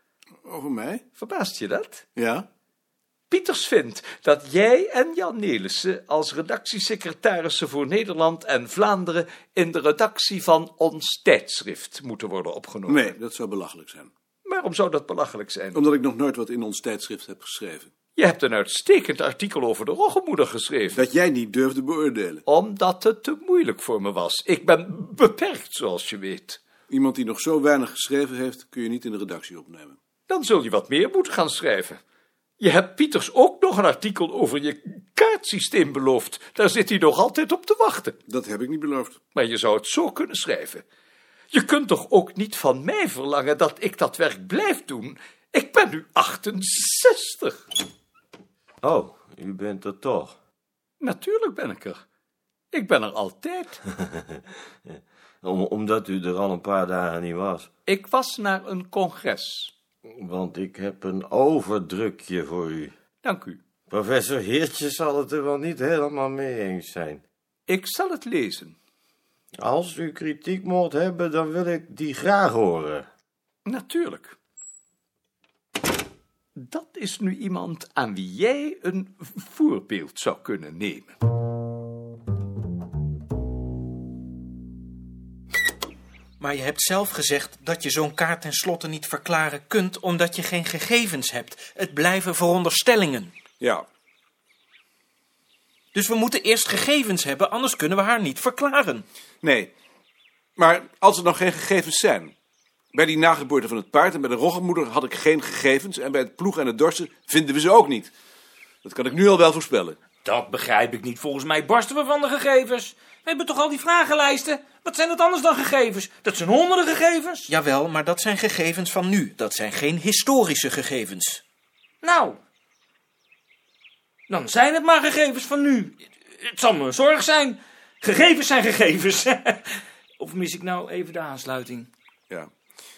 Over mij? Verbaast je dat? Ja. Pieters vindt dat jij en Jan Nelissen als redactiesecretarissen voor Nederland en Vlaanderen in de redactie van ons tijdschrift moeten worden opgenomen. Nee, dat zou belachelijk zijn. Waarom zou dat belachelijk zijn? Omdat ik nog nooit wat in ons tijdschrift heb geschreven. Je hebt een uitstekend artikel over de roggemoeder geschreven. Dat jij niet durfde beoordelen. Omdat het te moeilijk voor me was. Ik ben beperkt, zoals je weet. Iemand die nog zo weinig geschreven heeft, kun je niet in de redactie opnemen. Dan zul je wat meer moeten gaan schrijven. Je hebt Pieters ook nog een artikel over je kaartsysteem beloofd. Daar zit hij nog altijd op te wachten. Dat heb ik niet beloofd. Maar je zou het zo kunnen schrijven. Je kunt toch ook niet van mij verlangen dat ik dat werk blijf doen? Ik ben nu 68. Oh, u bent er toch. Natuurlijk ben ik er. Ik ben er altijd. Om, omdat u er al een paar dagen niet was. Ik was naar een congres. Want ik heb een overdrukje voor u. Dank u. Professor Heertje zal het er wel niet helemaal mee eens zijn. Ik zal het lezen. Als u kritiek mocht hebben, dan wil ik die graag horen. Natuurlijk. Dat is nu iemand aan wie jij een voorbeeld zou kunnen nemen. Maar je hebt zelf gezegd dat je zo'n kaart tenslotte niet verklaren kunt omdat je geen gegevens hebt. Het blijven veronderstellingen. Ja, Dus we moeten eerst gegevens hebben, anders kunnen we haar niet verklaren. nee. Maar als er nog geen gegevens zijn. Bij die nageboorte van het paard en bij de roggenmoeder had ik geen gegevens. En bij het ploeg en het dorsen vinden we ze ook niet. Dat kan ik nu al wel voorspellen. Dat begrijp ik niet. Volgens mij barsten we van de gegevens. We hebben toch al die vragenlijsten? Wat zijn dat anders dan gegevens? Dat zijn honderden gegevens. Jawel, maar dat zijn gegevens van nu. Dat zijn geen historische gegevens. Nou, dan zijn het maar gegevens van nu. Het zal me een zorg zijn. Gegevens zijn gegevens. of mis ik nou even de aansluiting? Ja.